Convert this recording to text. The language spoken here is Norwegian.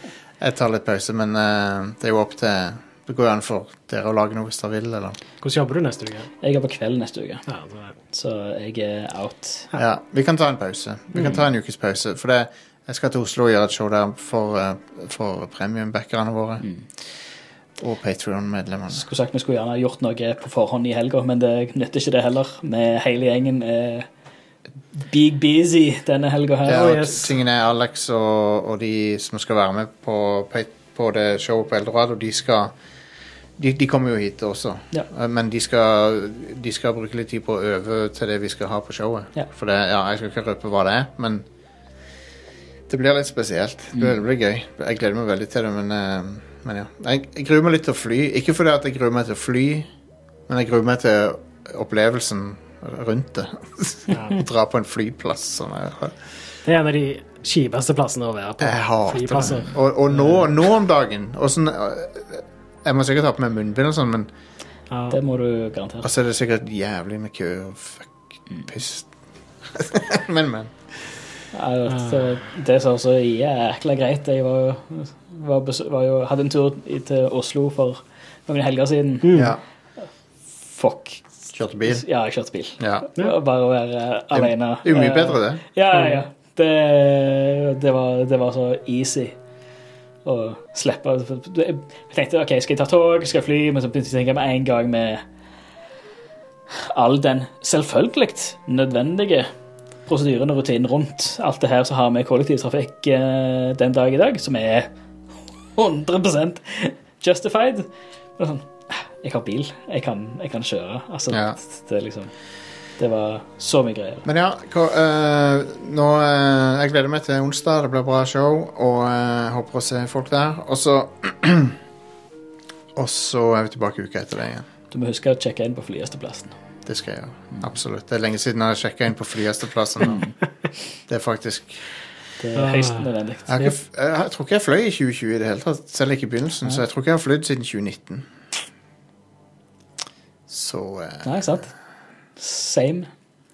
Jeg tar litt pause, men eh, det er jo opp til Det går jo an for dere å lage noe hvis dere vil, eller? Hvordan jobber du neste uke? Jeg er på kveld neste uke, Ja, det er så jeg er out. Ja, vi kan ta en pause. Vi kan ta en ukes pause. For det, jeg skal til Oslo og gjøre et show der for, eh, for premiumbackerne våre. Mm. Og Patrion-medlemmene. Skulle sagt vi skulle gjerne gjort noe på forhånd i helga, men det nytter ikke det heller. Vi hele gjengen er big busy denne helga her. Ja, Oh, og yes. tingen er Alex og, og de som skal være med på, pa- på det showet på Eldorado, de skal de, de kommer jo hit også, Ja. Eh, men de skal, de skal bruke litt tid på å øve til det vi skal ha på showet. Ja. For det, ja, jeg skal ikke røpe hva det er, men det blir litt spesielt. Det blir, det blir gøy. Jeg gleder meg veldig til det, men, eh, men ja. Jeg, jeg gruer meg litt til å fly. Ikke fordi at jeg gruer meg til å fly, men jeg gruer meg til opplevelsen rundt det. Dra på en flyplass. Sånn, jeg, Det er en av de kjipeste plassene å være på. Jeg hater det. Flyplasser. Og, og nå, nå om dagen og sånn, øh, Jeg må sikkert ha på meg munnbind og sånn, men Det må du garantere. Og så er det sikkert jævlig med kø og fuck piss. men, men. Ja, det- det som er så jækla greit Jeg var jo, var, bes- var jo, hadde en tur i- til Oslo for noen helger siden. Ja. Fuck. Kjørte bil. Ja, jeg kjørte bil. Ja. Og Bare å være eh, alene. Det er jo mye Eh, bedre, det. Ja, ja, ja. Det, det, var, det var så easy å slippe. Jeg tenkte OK, skal jeg ta tog, skal jeg fly? Men så begynte jeg å tenke med en gang med all den selvfølgelig nødvendige prosedyren og rutinen rundt alt det her som har med kollektivtrafikk eh, den dag i dag, som er 100 justified. Men sånn, jeg har bil, jeg kan, jeg kan kjøre. Altså, Ja. det, er liksom, det var så mye greier. Men ja, hva, øh, nå øh, Jeg gleder meg til onsdag. Det blir bra show. Og øh, håper å se folk der. Og så Og så er vi tilbake uka etter det igjen. Du må huske å sjekke inn på flygjesteplassen. Det skal jeg gjøre. Absolutt. Det er lenge siden jeg har sjekka inn på flygjesteplassen. nå. Det er faktisk Det Ah. er høyst nødvendig. Jeg, har ikke, f- jeg, har- jeg tror ikke jeg fløy i 2020 i det hele tatt, selv ikke i begynnelsen. Så jeg tror ikke jeg har flydd siden 2019. Så eh, Nei, sant? Same.